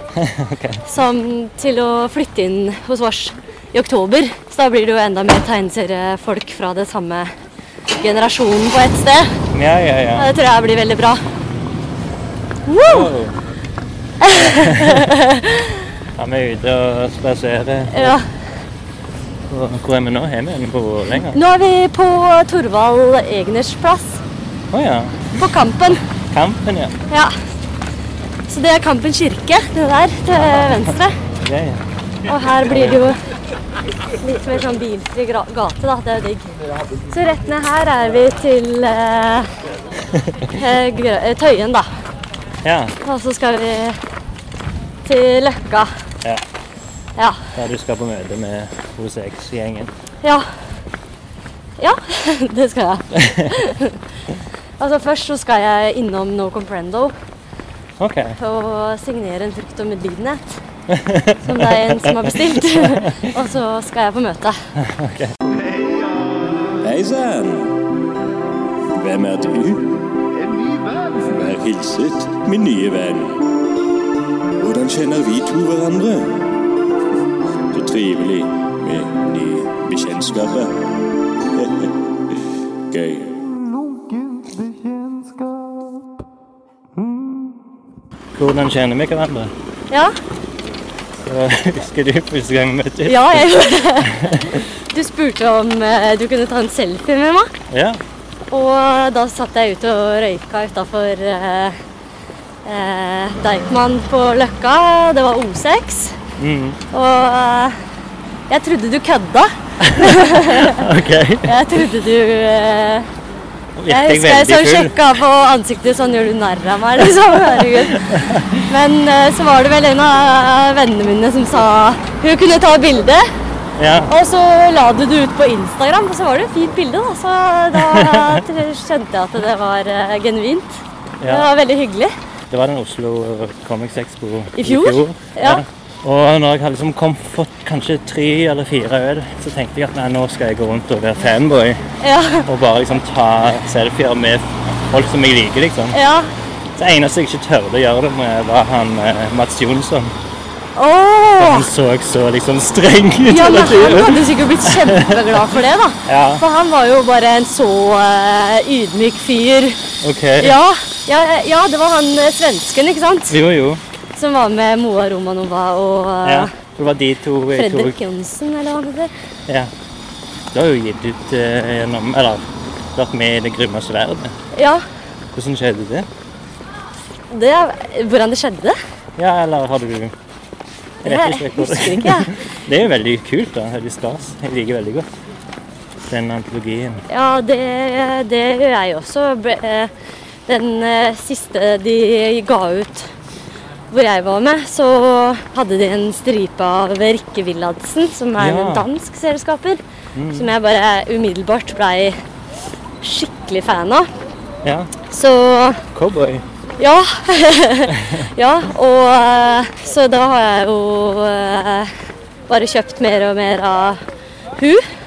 ok. som til å flytte inn hos oss i oktober. Så da blir det jo enda mer tegneseriefolk fra det samme generasjonen på ett sted. Ja, ja, ja. Og det tror jeg blir veldig bra. Wow. Ja, vi er ute og spaserer. Ja. Og Hvor er vi nå? Er vi inne på Vålerenga? Nå er vi på Torvald Egners plass, Å ja. på Kampen. Kampen, ja. Ja. Så det er Kampen kirke, det der til venstre. Ja, ja. Og her blir det jo litt mer sånn bilfri gra- gate, da. Det er jo digg. Så rett ned her er vi til eh, eh, Grø- eh, Tøyen, da. ja. Og så skal vi til Løkka. Ja. Ja. Der du skal på møte med OCX-gjengen. Ja. Ja, det skal jeg. altså Først så skal jeg innom No Comprendo OK. og signere en frukt om medlidenhet. Som det er en som har bestilt. og så skal jeg på møte. Hei sann! Hvem er du? Vær hilset, min nye venn. Hvordan kjenner vi to hverandre? Så trivelig med nye bekjentskaper. Gøy. Hvordan kjenner vi hverandre? Ja, Så husker du første gang vi møttes? ja jeg gjorde det. Du spurte om eh, du kunne ta en selfie med meg. Ja. Og da satt jeg ute og røyka utafor eh, eh, Deichman på Løkka. Det var O6. Mm. Og eh, jeg trodde du kødda. OK. Jeg trodde du eh, Jeg Virker jeg husker jeg veldig så full? sjekka på ansiktet sånn Gjør du narr av meg, liksom? Herregud. Men eh, så var det vel en av vennene mine som sa hun kunne ta bilde. Ja. Og så la du det ut på Instagram, og så var det et fint bilde, da. Så da tr- skjønte jeg at det var eh, genuint. Det ja. var veldig hyggelig. Det var den Oslo Comics Expo I fjor? Ja. Og når jeg hadde liksom kom, fått kanskje tre eller fire øl, så tenkte jeg at nei, nå skal jeg gå rundt og være fanboy Ja. og bare liksom ta selfier med folk som jeg liker, liksom. ja. Det eneste jeg ikke tørde å gjøre det med, var han eh, Mats Jonsson. Åh! Han så så liksom streng ut. Ja, men han hele tiden. hadde sikkert blitt kjempeglad for det, da. Ja. For han var jo bare en så eh, ydmyk fyr. Ok. Ja, ja, ja, det var han eh, svensken, ikke sant? Jo, jo. Som var med Moa Romanova og eh, Ja. Det var de to jeg tok. Fredrik Johnsen, eller hva det heter. Ja. Du har jo gitt ut eh, gjennom Eller vært med i Det grymme sverdet. Ja, Hvordan skjedde det? det er hvordan det skjedde. Ja, eller har du Jeg vet ikke Jeg hvor husker ikke, jeg. Det er jo veldig kult, da. Veldig stas. Jeg liker veldig godt den antologien. Ja, det, det gjør jeg også. Ble- eh, Den eh, siste de ga ut hvor jeg var med, så hadde de en stripe av Rikke Willadsen, som er Ja. Mm. en dansk serieskaper. Som jeg bare umiddelbart blei skikkelig fan av. Ja. Så Cowboy. Ja. ja, og eh, så da har jeg jo eh, bare kjøpt mer og mer av hun.